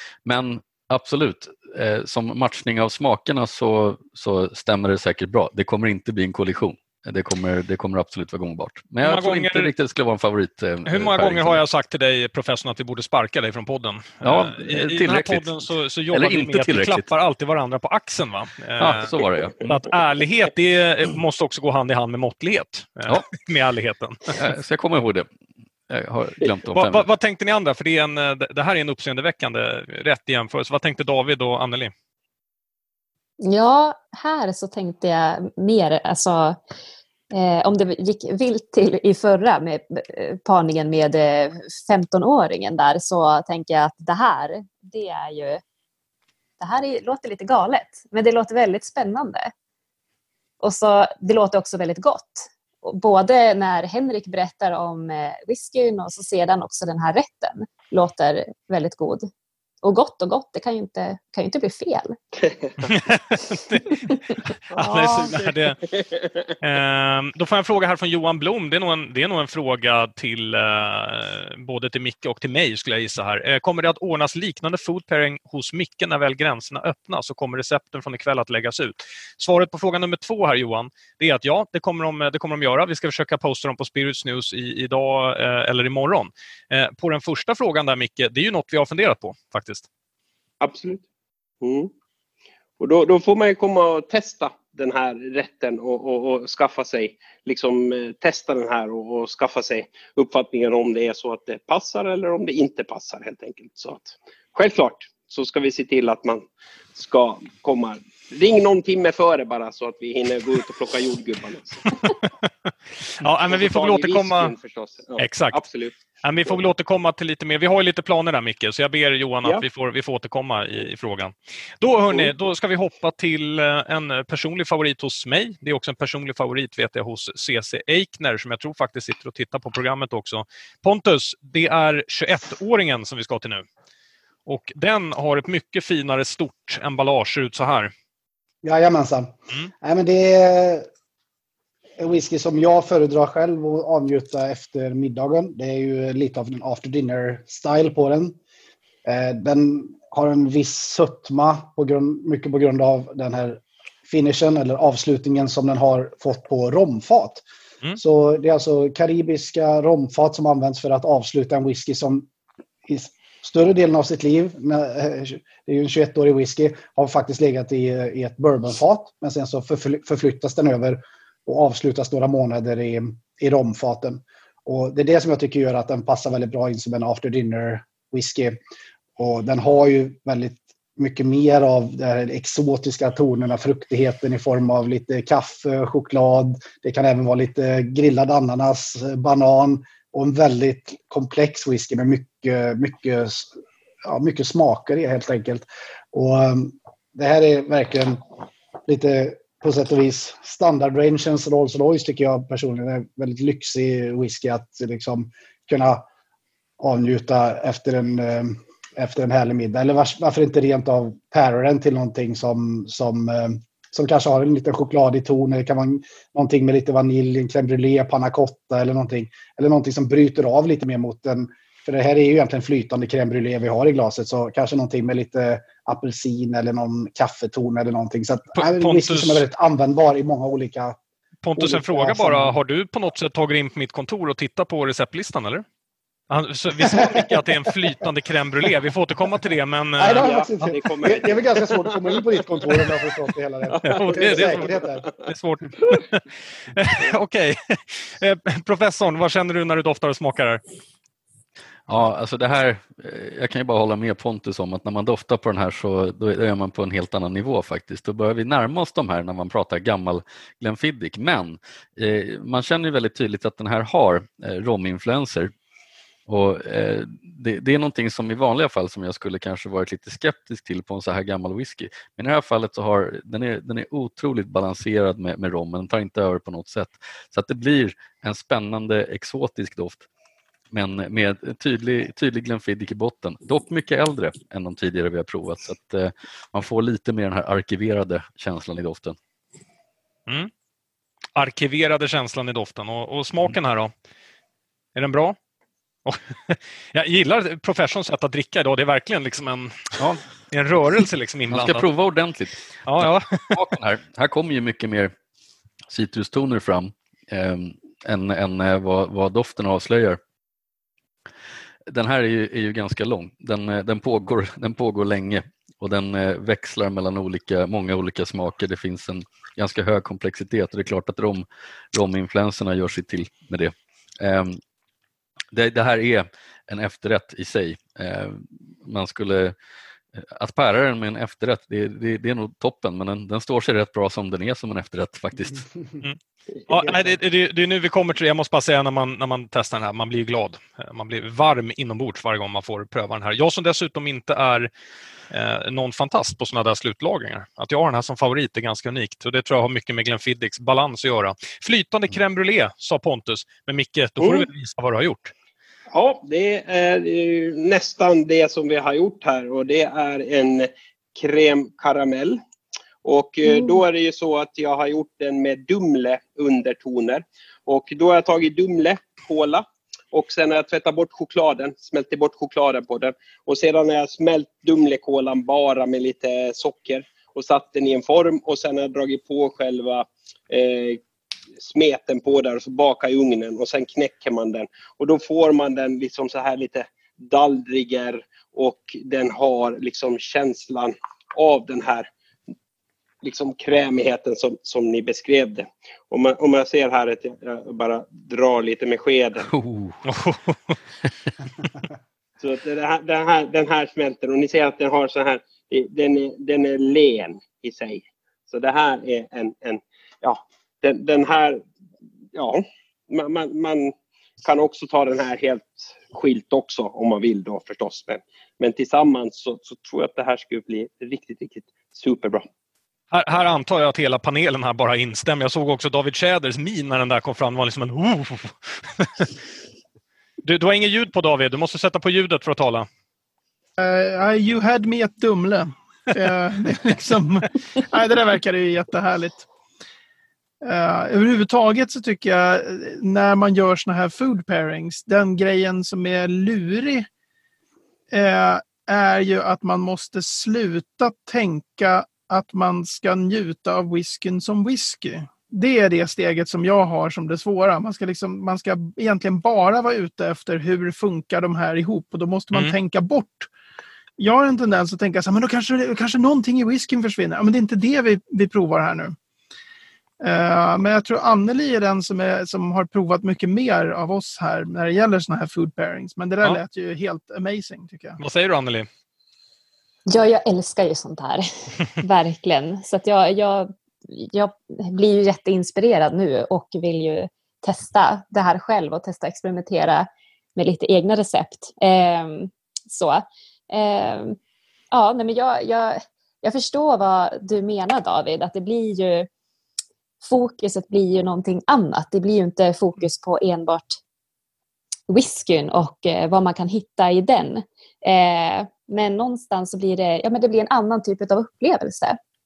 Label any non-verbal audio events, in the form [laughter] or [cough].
Men absolut, eh, som matchning av smakerna så, så stämmer det säkert bra. Det kommer inte bli en kollision. Det kommer, det kommer absolut vara gångbart. Men jag tror gånger, inte riktigt det skulle vara en favorit. Eh, hur många gånger har jag sagt till dig, professorn, att vi borde sparka dig från podden? Ja, I, I den här podden så, så jobbar vi med att vi klappar alltid varandra på axeln. Va? Ja, så var det ja. Att ärlighet det måste också gå hand i hand med måttlighet. Ja. med ärligheten. Så jag kommer ihåg det. Jag har glömt de vad, vad, tänkte ni andra? För det, en, det här är en uppseendeväckande rätt i jämförelse. Vad tänkte David och Anneli? Ja, här så tänkte jag mer, alltså, eh, om det gick vilt till i förra med eh, parningen med eh, 15-åringen där så tänker jag att det här, det är ju, det här är, låter lite galet, men det låter väldigt spännande. Och så, det låter också väldigt gott både när Henrik berättar om eh, whiskyn och så sedan också den här rätten låter väldigt god. Och gott och gott, det kan ju inte, kan ju inte bli fel. [laughs] [laughs] Alldeles, det, eh, då får jag en fråga här från Johan Blom. Det är nog en, det är nog en fråga till eh, både till Micke och till mig skulle jag gissa här. Eh, kommer det att ordnas liknande food pairing hos Micke när väl gränserna öppnas och kommer recepten från ikväll att läggas ut? Svaret på fråga nummer två här Johan, det är att ja, det kommer de, det kommer de göra. Vi ska försöka posta dem på Spirits News i, idag eh, eller imorgon. Eh, på den första frågan där Micke, det är ju något vi har funderat på faktiskt faktiskt. Absolut. Mm. Och då, då, får man ju komma och testa den här rätten och, och, och skaffa sig, liksom eh, testa den här och, och, skaffa sig uppfattningen om det är så att det passar eller om det inte passar helt enkelt. Så att, självklart så ska vi se till att man ska komma. Ring någon timme före bara så att vi hinner gå ut och plocka jordgubbarna. [laughs] ja, men vi får väl återkomma. Ja, Exakt. Absolut. Men vi får väl återkomma till lite mer. Vi har ju lite planer där Micke, så jag ber Johan Ja. att vi får, vi får återkomma i, i frågan. Då, hörni, Mm. då ska vi hoppa till eh, en personlig favorit hos mig. Det är också en personlig favorit vet jag hos CC Eikner som jag tror faktiskt sitter och tittar på programmet också. Pontus, det är 21-åringen som vi ska till nu. Och den har ett mycket finare stort emballage, ser ut så här. Jajamensan. Mm. Nej, men det är en whisky som jag föredrar själv att avnjuta efter middagen. Det är ju lite av en after dinner-style på den. Eh, Den har en viss sötma, på grund, mycket på grund av den här finishen eller avslutningen som den har fått på romfat. Mm. Så det är alltså karibiska romfat som används för att avsluta en whisky som större delen av sitt liv, när- eh, det är ju en 21-årig whisky, har faktiskt legat i, eh, i ett bourbonfat. Men sen så förfly- förflyttas den över och avslutas några månader i, i romfaten. Och det är det som jag tycker gör att den passar väldigt bra in som en after dinner whisky. Och den har ju väldigt mycket mer av de här exotiska tonerna, fruktigheten i form av lite kaffe, choklad. Det kan även vara lite grillad ananas, eh, banan och en väldigt komplex whisky med mycket, mycket, ja, mycket smaker i helt enkelt. Och um, det här är verkligen lite på sätt och vis standardrangens Rolls Royce tycker jag personligen är väldigt lyxig whisky att liksom kunna avnjuta efter en, ehm, efter en härlig middag. Eller varför inte rent av pära den till någonting som, som, ehm, som kanske har en liten chokladig ton. Eller det kan vara någonting med lite vanilj, en crème brûlée, panna cotta eller någonting. Eller någonting som bryter av lite mer mot den. För det här är ju egentligen flytande crème brûlée vi har i glaset. Så kanske någonting med lite apelsin eller någon kaffeton eller någonting. Så att, P- äh, en whisky Pontus- som är väldigt användbar i många olika Pontus, en fråga bara. Har du på något sätt tagit in på mitt kontor och tittat på receptlistan, eller? Han, så, vi sa att det är en flytande crème brûlée. Vi får återkomma till det, men... Nej, det har eh, Ja, det kommer- Det det är väl ganska svårt att komma in på ditt kontor om jag har förstått det hela rätt. Ja, Det är det är säkerhet så. där. Det är svårt. [laughs] Okej. Eh, Professorn, vad känner du när du doftar och smakar? här? Ja, alltså det här, eh, jag kan ju bara hålla med Pontus om att när man doftar på den här så då är man på en helt annan nivå faktiskt. Då börjar vi närma oss de här när man pratar gammal Glenfiddich. Men eh, man känner ju väldigt tydligt att den här har eh, rominfluenser. Och, eh, det, det är någonting som i vanliga fall som jag skulle kanske varit lite skeptisk till på en så här gammal whisky. Men i det här fallet så har den är, den är otroligt balanserad med, med rommen, den tar inte över på något sätt. Så att det blir en spännande exotisk doft men med tydlig, tydlig Glenfiddich i botten. Dock mycket äldre än de tidigare vi har provat så att eh, man får lite mer den här arkiverade känslan i doften. Arkiverade känslan i doften. Och, och smaken här då? Är den bra? [laughs] Jag gillar professorns sätt att dricka idag. Det är verkligen liksom en, Ja, en rörelse liksom man ska inblandad. prova ordentligt. Ja, ja. Här, här kommer ju mycket mer citrustoner fram eh, än, än eh, vad, vad doften avslöjar. Den här är ju, är ju ganska lång. Den, eh, den, pågår, [laughs] den pågår länge och den eh, växlar mellan olika, många olika smaker. Det finns en ganska hög komplexitet och det är klart att rom, rominfluenserna gör sig till med det. Det. Det här är en efterrätt i sig. Eh, man skulle att pära den med en efterrätt, det, det, det är nog toppen men den, den står sig rätt bra som den är som en efterrätt faktiskt. Ja, nej, det, det, det är nu vi kommer till det. Jag måste bara säga när man, när man testar den här, man blir glad. Man blir varm inombords varje gång man får pröva den här. Jag som dessutom inte är eh, någon fantast på sådana där slutlagringar. Att jag har den här som favorit är ganska unikt och det tror jag har mycket med Glenfiddichs balans att göra. Flytande crème brûlée, sa Pontus. Men Micke, då får Mm. du väl visa vad du har gjort. Ja, det är nästan det som vi har gjort här och det är en crème karamell. Och eh, då är det ju så att jag har gjort den med Dumle undertoner. Och då har jag tagit Dumle, kola och sen har jag tvättat bort chokladen, smält bort chokladen på den. Och sedan har jag smält Dumlekolan bara med lite socker och satt den i en form och sen har jag dragit på själva eh, smeten på där och så baka i ugnen och sen knäcker man den. Och då får man den liksom så här lite dallriger och den har liksom känslan av den här liksom krämigheten som, som ni beskrev det. Om man, om jag ser här att jag, jag bara drar lite med skeden. Oh. [laughs] Så den, här, den, här, den här smälter och ni ser att den har så här, den är, den är len i sig. Så det här är en, en ja, den, den här, ja, man, man, man, kan också ta den här helt skilt också om man vill då förstås. Men, men tillsammans så, så tror jag att det här skulle bli riktigt, riktigt superbra. Här, här, antar jag att hela panelen här bara instämmer. Jag såg också David Tjäders min när den där kom fram. Det var liksom en oh. [laughs] du, du har inget ljud på David. Du måste sätta på ljudet för att tala. Uh, you had me ett Dumle. uh, [laughs] det, liksom, nej, det där verkar ju jättehärligt. Uh, överhuvudtaget så tycker jag när man gör såna här food pairings, den grejen som är lurig uh, är ju att man måste sluta tänka att man ska njuta av whiskyn som whisky. Det är det steget som jag har som det svåra. Man ska, liksom, man ska egentligen bara vara ute efter hur funkar de här ihop och då måste man mm. tänka bort. Jag har en tendens att tänka så här, men då kanske, kanske någonting i whiskyn försvinner. Ja, men det är inte det vi, vi provar här nu. Uh, men jag tror Anneli är den som, är, som har provat mycket mer av oss här när det gäller såna här food pairings. Men det där ja. lät ju helt amazing tycker jag. Vad säger du Anneli? Ja, jag älskar ju sånt här. [laughs] Verkligen. Så att jag, jag, jag blir ju jätteinspirerad nu och vill ju testa det här själv och testa experimentera med lite egna recept. Eh, så. Eh, ja, nej, men jag, jag, jag förstår vad du menar David, att det blir ju fokuset blir ju någonting annat. Det blir ju inte fokus på enbart whiskyn och eh, vad man kan hitta i den. Eh, men någonstans så blir det, ja, men det blir en annan typ av upplevelse.